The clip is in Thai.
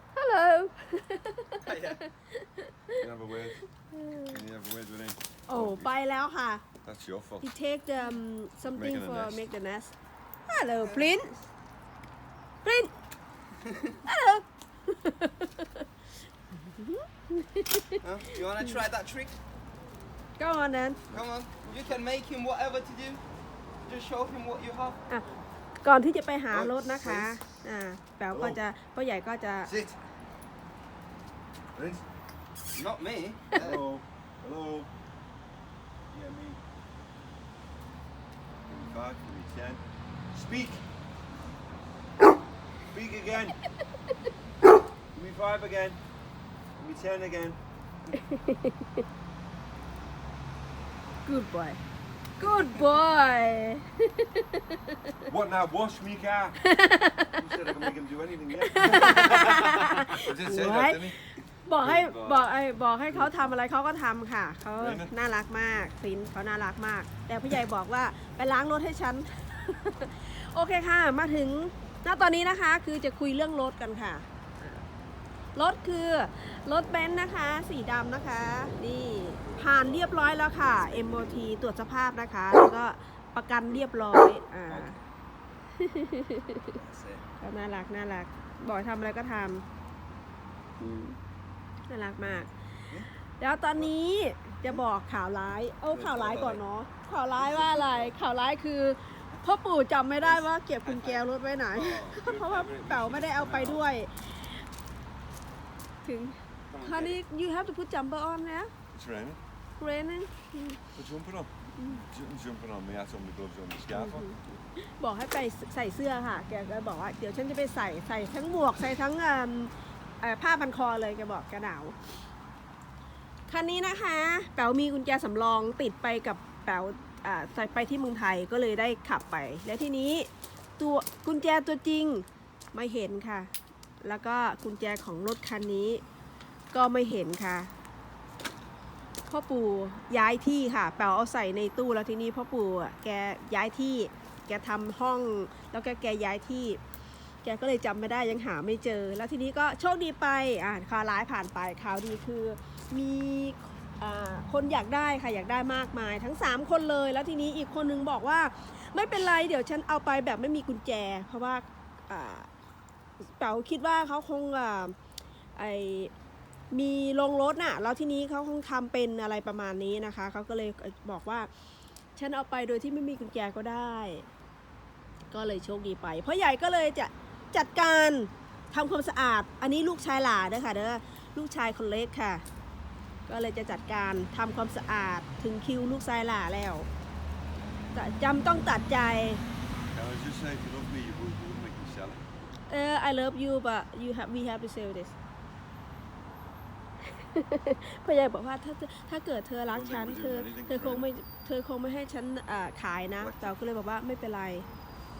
Hello. Hiya. Can have a word? Can you have a word with him? Oh, ไปแล้วค่ะ That's your fault. He take um, something Making for make the nest. Hello, Prince. Prince. Hello. Huh? You want to try that trick? Go on then. Come on. You can make him whatever to do. Just show him what you have. Ah. ก่อนที่จะไปหารถนะคะ Please. อ่าแป๋วก็จะพ่อใหญ่ก็จะ Sit. Prince. Not me. Hello. Hello. Yeah, me. Give me five, give me ten. Speak. Speak again. give me five again. Give me ten again. Good boy. Good boy What now? Wash me car. you said I can make him do anything, yeah? I did say What? that, didn't he? บอกให้ Good boy. บอกไอ้บอกให้เขาทำอะไรเขาก็ทำค่ะเขาเลยนะน่ารักมากฟินเขาน่ารักมาก แต่ผู้ใหญ่บอกว่าไปล้างรถให้ฉัน โอเคค่ะ มาถึงณตอนนี้นะคะ คือจะคุยเรื่องรถกันค่ะ รถคือรถเบนซ์นะคะ สีดำนะคะ นี่ผ่านเรียบร้อยแล้วค่ะ MOT ตรวจสภาพนะคะ แล้วก็ประกันเรียบร้อยอ่าน่ารักน่ารักบอกทำอะไรก็ทำน่ารักมาก แล้วตอนนี้จะบอกข่าวร้ายเอาข่าวร้ายก่อนเนาะข่าวร้ายว่าอะไร ข่าวร้ายคือพ่อปู่จำไม่ได้ว่าเก็บกุญแจรถไว้ไหน เพราะว่าเป๋าไม่ได้เอาไปด้วย ถึง honey you have to put jumper on นะ It's raining. raining Put jumper on. Jump- Jumping on me hat on, my gloves on, my scarf on. บอกให้ไปใส่เสื้อค่ะ แกก็บอกว่า เดี๋ยวฉันจะไปใส่ใส่ทั้งหมวกใส่ทั้งเอิ่มเอ่อผ้าพันคอเลยแกบอกแกหนาว คันนี้นะคะแป๋วมีกุญแจสำรองติดไปกับแป๋วอ่าใส่ไปที่เมืองไทยก็เลยได้ขับไป และทีนี้ตัวกุญแจตัวจริงไม่เห็นค่ะ แล้วก็กุญแจของรถคันนี้ ก็ไม่เห็นค่ะ พ่อปู่ย้ายที่ค่ะแป๋วเอาใส่ในตู้แล้วทีนี้พ่อปู่แกย้ายที่ แกทำห้อง แล้วแกแกย้ายที่ แกก็เลยจำไม่ได้ยังหาไม่เจอ แล้วทีนี้ก็โชคดีไปอ่าข่าวร้ายผ่านไปข่าวดีคือมีอคนอยากได้ค่ะอยากได้มากมาย ทั้ง 3 คนเลย แล้วทีนี้อีกคนนึงบอกว่า ไม่เป็นไรเดี๋ยวฉันเอาไปแบบไม่มีกุญแจ เพราะว่า เป๋าคิดว่าเขาคงอ่าไอมีลงรถน่ะ แล้วที่นี้เขาคงทำเป็นอะไรประมาณนี้นะคะ เขาก็เลยบอกว่า ฉันเอาไปโดยที่ไม่มีกุญแจก็ได้ ก็เลยโชคดีไปพ่อใหญ่ก็เลยจะจัดการทำความสะอาด อันนี้ลูกชายหลาเด้อค่ะเด้อ ลูกชายคนเล็กค่ะ ก็เลยจะจัดการทำความสะอาดถึงคิวลูกชายหลาแล้วจำต้องตัดใจ Can I just say, if you love me, you wouldn't make me sell it. เออ I love you but you have we have to sell this พ่อใหญ่บอกว่าถ้าถ้าเกิดเธอรักฉันเธอเธอคงไม่เธอคงไม่ให้ฉันอ่าขายนะแต่ก็เลยบอกว่าไม่เป็นไร